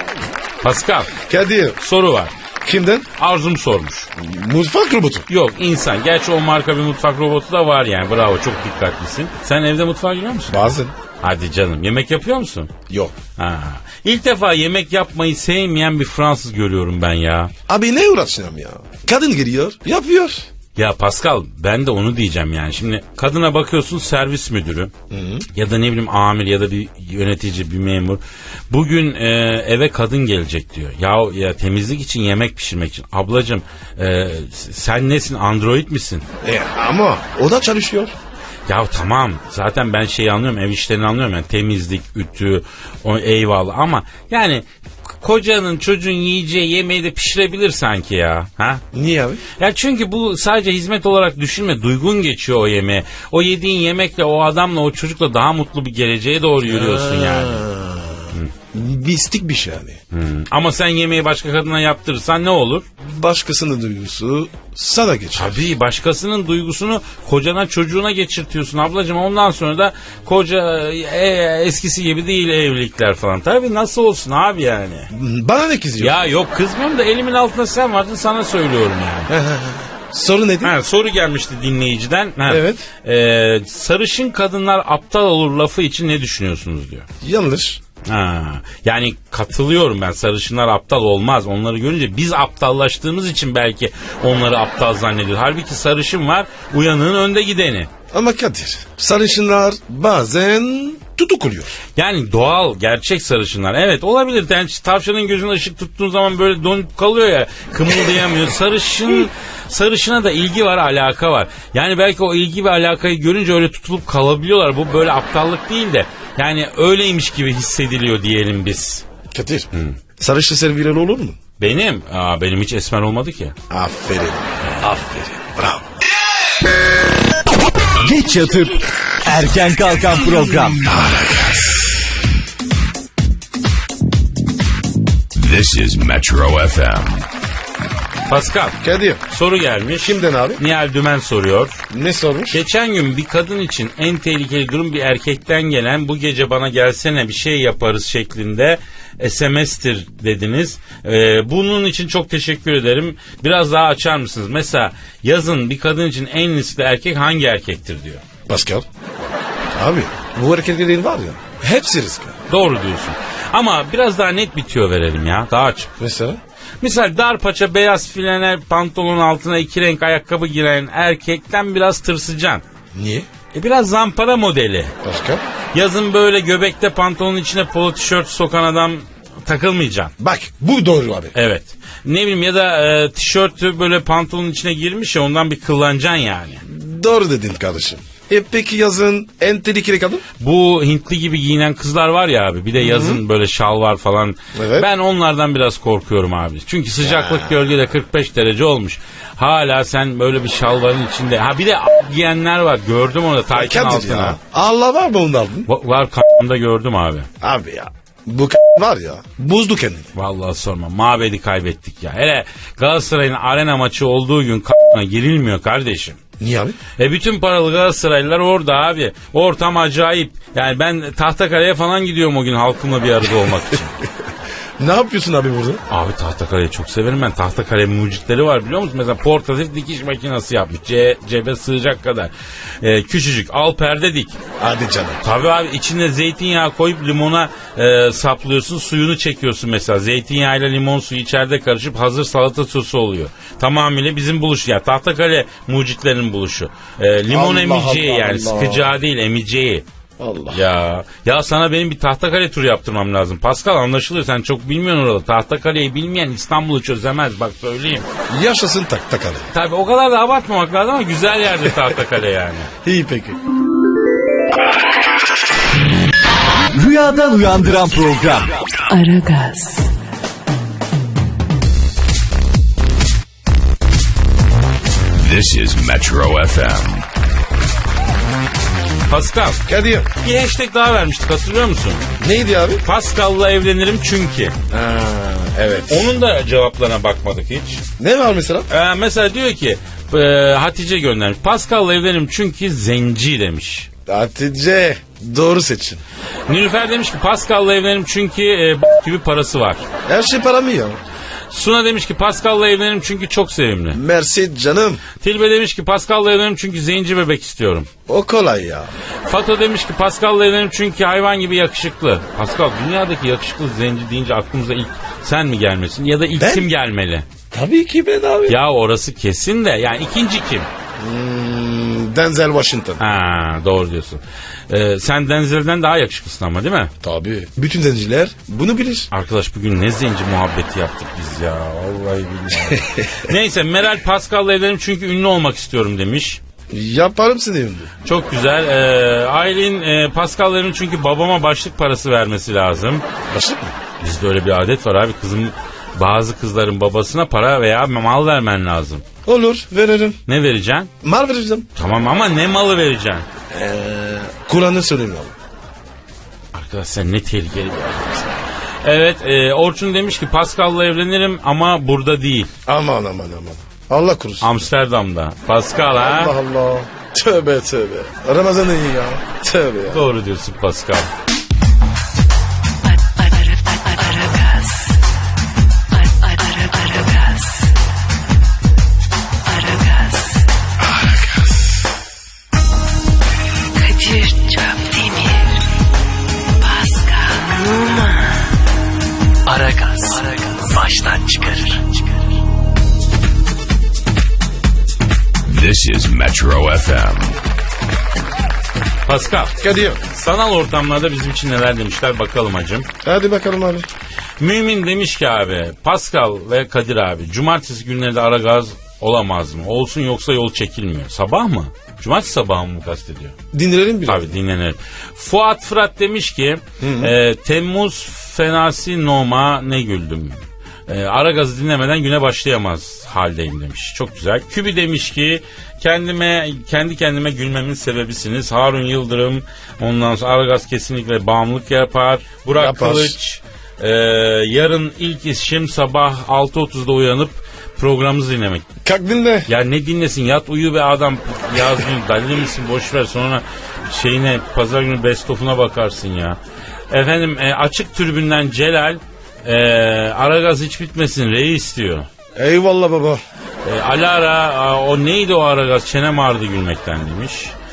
Pascal Kadir soru var. kimden? Arzum sormuş. Mutfak robotu. Yok insan. Gerçi o marka bir mutfak robotu da var yani. Bravo çok dikkatlisin. Sen evde mutfağa giriyor musun? Bazen. Hadi canım. Yemek yapıyor musun? Yok. Ha. İlk defa yemek yapmayı sevmeyen bir Fransız görüyorum ben ya. Abi ne uğraşacağım ya? Kadın giriyor yapıyor. Ya Pascal ben de onu diyeceğim yani. Şimdi kadına bakıyorsun servis müdürü ya da ne bileyim amir ya da bir yönetici bir memur. Bugün e, eve kadın gelecek diyor. Ya ya temizlik için yemek pişirmek için. Ablacığım e, sen nesin android misin? E, ama o da çalışıyor. Ya tamam zaten ben şeyi anlıyorum ev işlerini anlıyorum yani temizlik, ütü, o eyvallah ama yani kocanın çocuğun yiyeceği yemeği de pişirebilir sanki ya. Ha? Niye abi? Ya çünkü bu sadece hizmet olarak düşünme. Duygun geçiyor o yemeğe. O yediğin yemekle o adamla o çocukla daha mutlu bir geleceğe doğru yürüyorsun yani. Mistik bir şey yani. Hmm. Ama sen yemeği başka kadına yaptırırsan ne olur? Başkasının duygusu sana geçer. Tabii başkasının duygusunu kocana çocuğuna geçirtiyorsun ablacığım. Ondan sonra da koca e, eskisi gibi değil evlilikler falan. Tabii nasıl olsun abi yani. Bana ne kızıyor? Ya yok kızmıyorum da elimin altında sen vardın sana söylüyorum yani. Soru nedir? Ha, soru gelmişti dinleyiciden. Ha. Evet. Ee, sarışın kadınlar aptal olur lafı için ne düşünüyorsunuz diyor. Yanlış. Ha, yani katılıyorum ben sarışınlar aptal olmaz. Onları görünce biz aptallaştığımız için belki onları aptal zannediyoruz. Halbuki sarışın var uyanığın önde gideni. Ama Kadir sarışınlar bazen tutuk oluyor. Yani doğal gerçek sarışınlar. Evet olabilir. Yani tavşanın gözüne ışık tuttuğun zaman böyle donup kalıyor ya kımıldayamıyor. Sarışın sarışına da ilgi var alaka var. Yani belki o ilgi ve alakayı görünce öyle tutulup kalabiliyorlar. Bu böyle aptallık değil de yani öyleymiş gibi hissediliyor diyelim biz. Kadir sarışın servilen olur mu? Benim? Aa, benim hiç esmer olmadı ki. Aferin. Aferin. Bravo. Geç yatıp erken kalkan program. This is Metro FM. Pascal Kadir soru gelmiş. kimden abi? Nihal Dümen soruyor. Ne sormuş? Geçen gün bir kadın için en tehlikeli durum bir erkekten gelen bu gece bana gelsene bir şey yaparız şeklinde SMS'tir dediniz. Ee, bunun için çok teşekkür ederim. Biraz daha açar mısınız? Mesela yazın bir kadın için en riskli erkek hangi erkektir diyor. Pascal. Abi bu hareketlerin var ya hepsi riskli. Doğru diyorsun. Ama biraz daha net bir tüyo verelim ya. Daha açık. Mesela? Misal dar paça beyaz flanel pantolon altına iki renk ayakkabı giren erkekten biraz tırsıcan. Niye? E biraz zampara modeli. Başka? Yazın böyle göbekte pantolonun içine polo tişört sokan adam takılmayacaksın. Bak bu doğru abi. Evet. Ne bileyim ya da e, tişörtü böyle pantolonun içine girmiş ya ondan bir kıllanacaksın yani. Doğru dedin kardeşim. E peki yazın en tehlikeli kadın? Bu Hintli gibi giyinen kızlar var ya abi bir de yazın böyle şal var falan. Evet. Ben onlardan biraz korkuyorum abi. Çünkü sıcaklık gölgede 45 derece olmuş. Hala sen böyle bir şalvarın içinde. Ha bir de giyenler var gördüm onu taytın altına. ya. Allah var mı ondan? Va- Var k***da gördüm abi. Abi ya. Bu var ya buzdu kendini. Vallahi sorma. Mabedi kaybettik ya. Hele Galatasaray'ın arena maçı olduğu gün k***na girilmiyor kardeşim. Niye abi? E bütün paralı Galatasaraylılar orada abi. Ortam acayip. Yani ben Tahtakale'ye falan gidiyorum o gün halkımla bir arada olmak için. Ne yapıyorsun abi burada? Abi Tahtakale'yi çok severim ben. Tahtakale mucitleri var biliyor musun? Mesela portatif dikiş makinesi yapmış. Ce, cebe sığacak kadar. E, küçücük al perde dik. Hadi canım. Tabii abi içine zeytinyağı koyup limona e, saplıyorsun suyunu çekiyorsun mesela. Zeytinyağıyla limon suyu içeride karışıp hazır salata sosu oluyor. Tamamıyla bizim buluş ya Tahtakale mucitlerin buluşu. E, limon Allah emeceği Allah yani Allah. sıkacağı değil emeceği. Allah. Ya ya sana benim bir Tahtakale turu yaptırmam lazım. Pascal anlaşılıyor sen çok bilmiyorsun orada. Tahtakale'yi bilmeyen İstanbul'u çözemez bak söyleyeyim. Yaşasın tak takalı. Tabii o kadar da abartmamak lazım ama güzel yerdir Tahtakale yani. İyi peki. Rüyadan uyandıran program. Aragaz, This is Metro FM. Pascal Kadir. bir hashtag daha vermiştik hatırlıyor musun? Neydi abi? Pascal'la evlenirim çünkü. Ha, evet. Onun da cevaplarına bakmadık hiç. Ne var mesela? Ee, mesela diyor ki e, Hatice göndermiş. Pascal'la evlenirim çünkü zenci demiş. Hatice. Doğru seçin. Nilüfer demiş ki Pascal'la evlenirim çünkü e, gibi parası var. Her şey para mı ya? Suna demiş ki Pascal'la evlenirim çünkü çok sevimli. Mersi canım. Tilbe demiş ki Pascal'la evlenirim çünkü zenci bebek istiyorum. O kolay ya. Fato demiş ki Pascal'la evlenirim çünkü hayvan gibi yakışıklı. Pascal dünyadaki yakışıklı zenci deyince aklımıza ilk sen mi gelmesin ya da ilk Ben? kim gelmeli? Tabii ki ben abi. Ya orası kesin de yani ikinci kim? Hmm, Denzel Washington. Ha doğru diyorsun. Ee, sen Denzel'den daha yakışıklısın ama değil mi? Tabii. Bütün zenciler bunu bilir. Arkadaş bugün ne zenci muhabbeti yaptık biz ya. Vallahi billahi. Neyse Meral Pascal'la evlenirim çünkü ünlü olmak istiyorum demiş. Yaparım seni ünlü. Çok güzel. Ee, Aylin e, Pascal'la evlenirim çünkü babama başlık parası vermesi lazım. Başlık mı? Bizde öyle bir adet var abi. Kızım bazı kızların babasına para veya mal vermen lazım. Olur veririm. Ne vereceksin? Mar vereceğim. Tamam ama ne malı vereceksin? Ee, Kur'an'ı söylemiyorum. Arkadaş sen ne tehlikeli bir adamsın. Evet e, Orçun demiş ki Pascal'la evlenirim ama burada değil. Aman aman aman. Allah korusun. Amsterdam'da. Pascal ha? Allah Allah. Tövbe tövbe. Ramazan iyi ya. Tövbe ya. Doğru diyorsun Pascal. This is Metro FM. Pascal Kadir. sanal ortamlarda bizim için neler demişler bakalım hacım. Hadi bakalım abi. Mümin demiş ki abi Pascal ve Kadir abi cumartesi günleri de ara gaz olamaz mı? Olsun yoksa yol çekilmiyor. Sabah mı? Cumartesi sabahı mı kastediyor? Dinleyelim biraz. Tabii dinlenir. Fuat Fırat demiş ki e, Temmuz fenasi noma ne güldüm. E, ara gazı dinlemeden güne başlayamaz haldeyim demiş. Çok güzel. Kübi demiş ki kendime kendi kendime gülmemin sebebisiniz. Harun Yıldırım ondan sonra ara gaz kesinlikle bağımlılık yapar. Burak Yapar. Kılıç e, yarın ilk işim sabah 6.30'da uyanıp programımızı dinlemek. Kalk dinle. Ya ne dinlesin yat uyu be adam yaz günü dalili misin boş ver sonra şeyine pazar günü best of'una bakarsın ya. Efendim e, açık tribünden Celal e, Aragaz hiç bitmesin reis diyor. Eyvallah baba. E, Alara o neydi o Aragaz çenem ağrıdı gülmekten demiş.